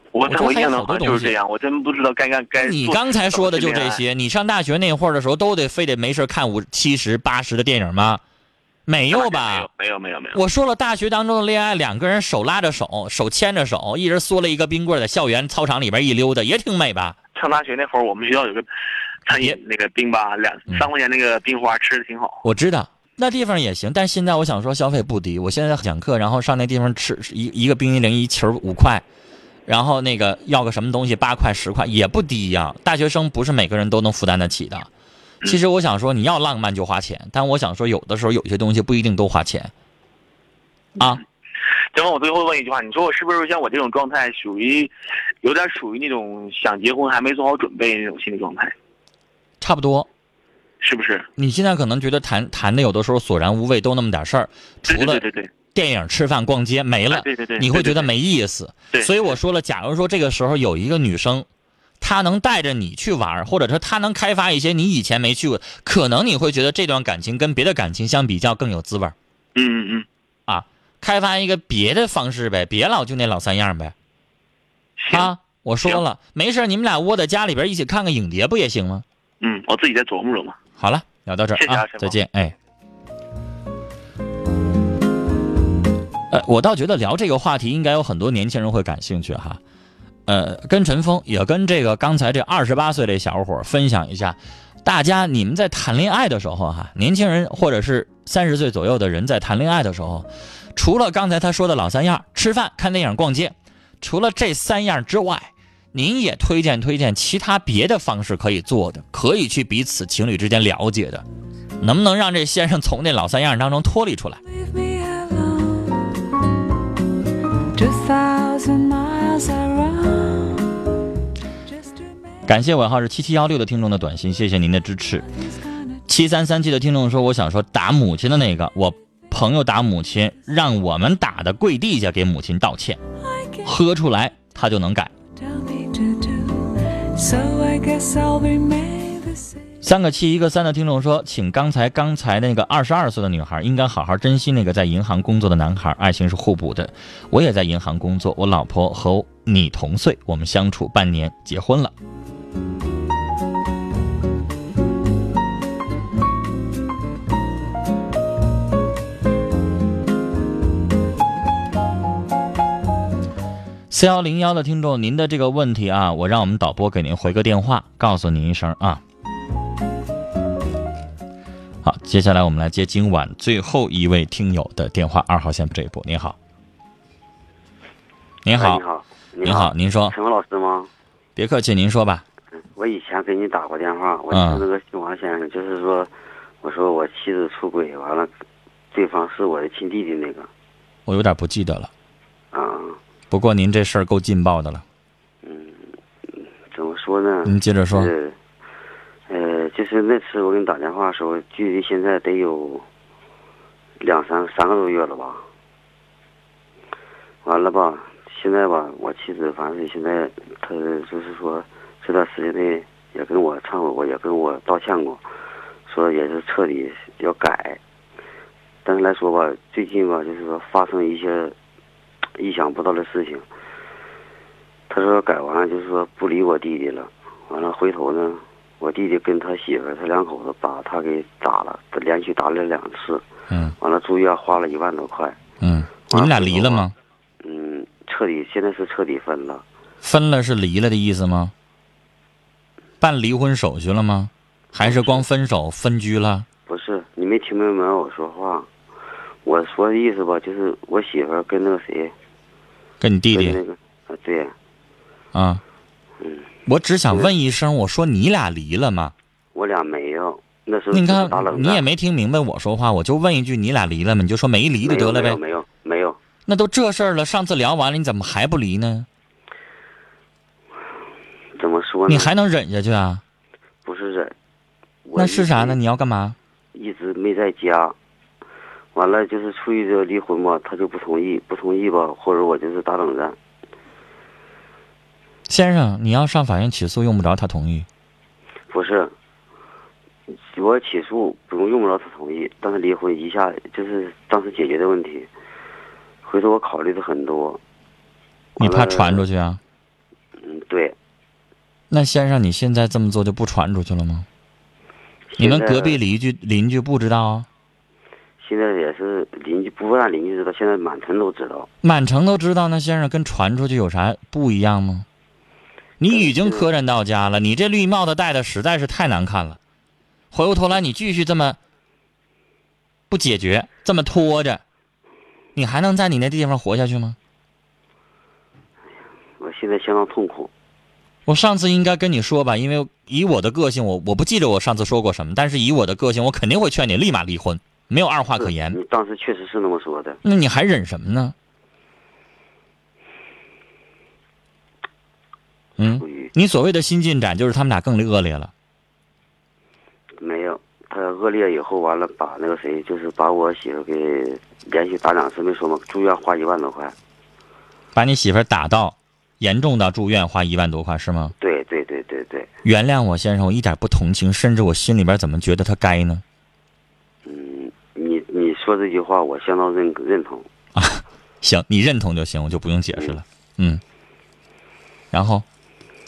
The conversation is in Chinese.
我在我我觉印得还有好多东象中好像就是西这样，我真不知道该干该。你做刚才说的就怎这么去恋爱。些，你上大学那会儿的时候都得非得没事看五七十八十的电影吗？没有吧？？没有没有没有。我说了，大学当中的恋爱，两个人手拉着手，手牵着手，一人缩了一个冰棍儿，在校园操场里边一溜达，也挺美吧？上大学那会儿，我们学校有个餐饮那个冰吧，两嗯三块钱那个冰花吃的挺好。我知道那地方也行，但现在我想说消费不低。我现在讲课，然后上那地方吃吃一一个冰激凌一球五块，然后那个要个什么东西八块十块也不低呀、大学生不是每个人都能负担得起的。嗯其实我想说，你要浪漫就花钱，但我想说，有的时候有些东西不一定都花钱。嗯啊，然后我最后问一句话，你说我是不是像我这种状态，属于有点属于那种想结婚还没做好准备那种心理状态，差不多。是不是？你现在可能觉得谈谈的有的时候索然无味，都那么点事儿，除对了对对对对，电影、吃饭、逛街没了，哎对对对你会觉得对对对没意思。对所以我说了，假如说这个时候有一个女生，她能带着你去玩儿，或者说她能开发一些你以前没去过，可能你会觉得这段感情跟别的感情相比较更有滋味儿嗯嗯嗯，啊，开发一个别的方式呗，别老就那老三样呗行，啊。我说行了，没事儿，你们俩窝在家里边儿一起看个影碟不也行吗？嗯，我自己在琢磨琢磨。好了，聊到这儿谢谢啊啊沈，再梦见，哎。呃，我倒觉得聊这个话题应该有很多年轻人会感兴趣哈。呃，跟陈峰也跟这个刚才这二十八岁这小伙儿分享一下，大家你们在谈恋爱的时候哈，年轻人或者是三十岁左右的人在谈恋爱的时候，除了刚才他说的老三样儿——吃饭、看电影、逛街，除了这三样之外，您也推荐推荐其他别的方式可以做的，可以去彼此情侣之间了解的，能不能让这先生从那老三样当中脱离出来？ Leave me alone. Two thousand miles around. Just to make 感谢尾号是七七幺六的听众的短信，谢谢您的支持。 things gonna 七三三七的听众说，我想说打母亲的那个，我朋友打母亲，让我们打的跪地下给母亲道歉， I can't 喝出来他就能改。 tell me to do. So I guess I'll remain the same. 三个七一个三的听众说，请刚才刚才那个二十二岁的女孩应该好好珍惜那个在银行工作的男孩，爱情是互补的。我也在银行工作，我老婆和你同岁，我们相处半年，结婚了。四幺零幺的听众，您的这个问题啊，我让我们导播给您回个电话，告诉您一声啊。好，接下来我们来接今晚最后一位听友的电话，二号线这一波。您好，您哎好你，好，您好，，您说，陈峰老师吗？别客气，您说吧。我以前给你打过电话，我嗯听那个姓王先生，就是说，我说我妻子出轨，完了，对方是我的亲弟弟那个，我有点不记得了，啊，不过您这事儿够劲爆的了，怎么说呢？您嗯接着说。是，呃，就是那次我给你打电话的时候，距离现在得有两三三个多月了吧？完了吧，现现在吧，我妻子反正现在她就是说这段时间内也跟我忏悔过，也跟我道歉过，说也是彻底要改。但是来说吧，最近吧，就是说发生一些意想不到的事情。他说改完了，就是说不理我弟弟了。完了回头呢，我弟弟跟他媳妇儿，他两口子把他给打了，连续打了两次。嗯完了住院花了一万多块。嗯，你们俩离了吗？嗯，彻底现在是彻底分了。分了是离了的意思吗？办离婚手续了吗？还是光分手分居了？不是，你没听明白我说话。我说的意思吧，就是我媳妇儿跟那个谁，跟你弟跟弟那个啊，对，啊？嗯我只想问一声，我说你俩离了吗？我俩没嗯有。那时候你看就是打冷战你也没听明白我说话，我就问一句，你俩离了吗？你就说没离就得了没有呗。没有没有，那都这事儿了，上次聊完了，你怎么还不离呢？怎么说呢？你还能忍下去啊？不是忍？我那一是啥呢？直你要干嘛？一直没在家，完了就是出于这离婚吧，他就不同意，不同意吧，或者我就是打冷战。先生，你要上法院起诉，用不着他同意。不是，我起诉不用用不着他同意，但是离婚一下就是当时解决的问题。回头我考虑的很多，你怕完了传出去啊？嗯，对。那先生，你现在这么做就不传出去了吗？你们现在隔壁邻居邻居不知道啊？现在也是邻居，不但邻居知道，现在满城都知道。满城都知道，那先生跟传出去有啥不一样吗？你已经磕碜到家了，你这绿帽子戴的实在是太难看了。回过头来，你继续这么不解决，这么拖着，你还能在你那地方活下去吗？我现在相当痛苦。我上次应该跟你说吧，因为以我的个性，我我不记得我上次说过什么，但是以我的个性，我肯定会劝你立马离婚，没有二话可言。你当时确实是那么说的，那你还忍什么呢？嗯出，于嗯你所谓的新进展就是他们俩更恶劣了。没有他恶劣以后，完了把那个谁，就是把我媳妇给连续打两次，没说嘛，住院花一万多块。把你媳妇儿打到严重到住院，花一万多块是吗？对对对对对，原谅我先生，我一点不同情，甚至我心里边怎么觉得他该呢？嗯，你你说这句话我相当认认同。行，你认同就行，我就不用解释了。嗯，然后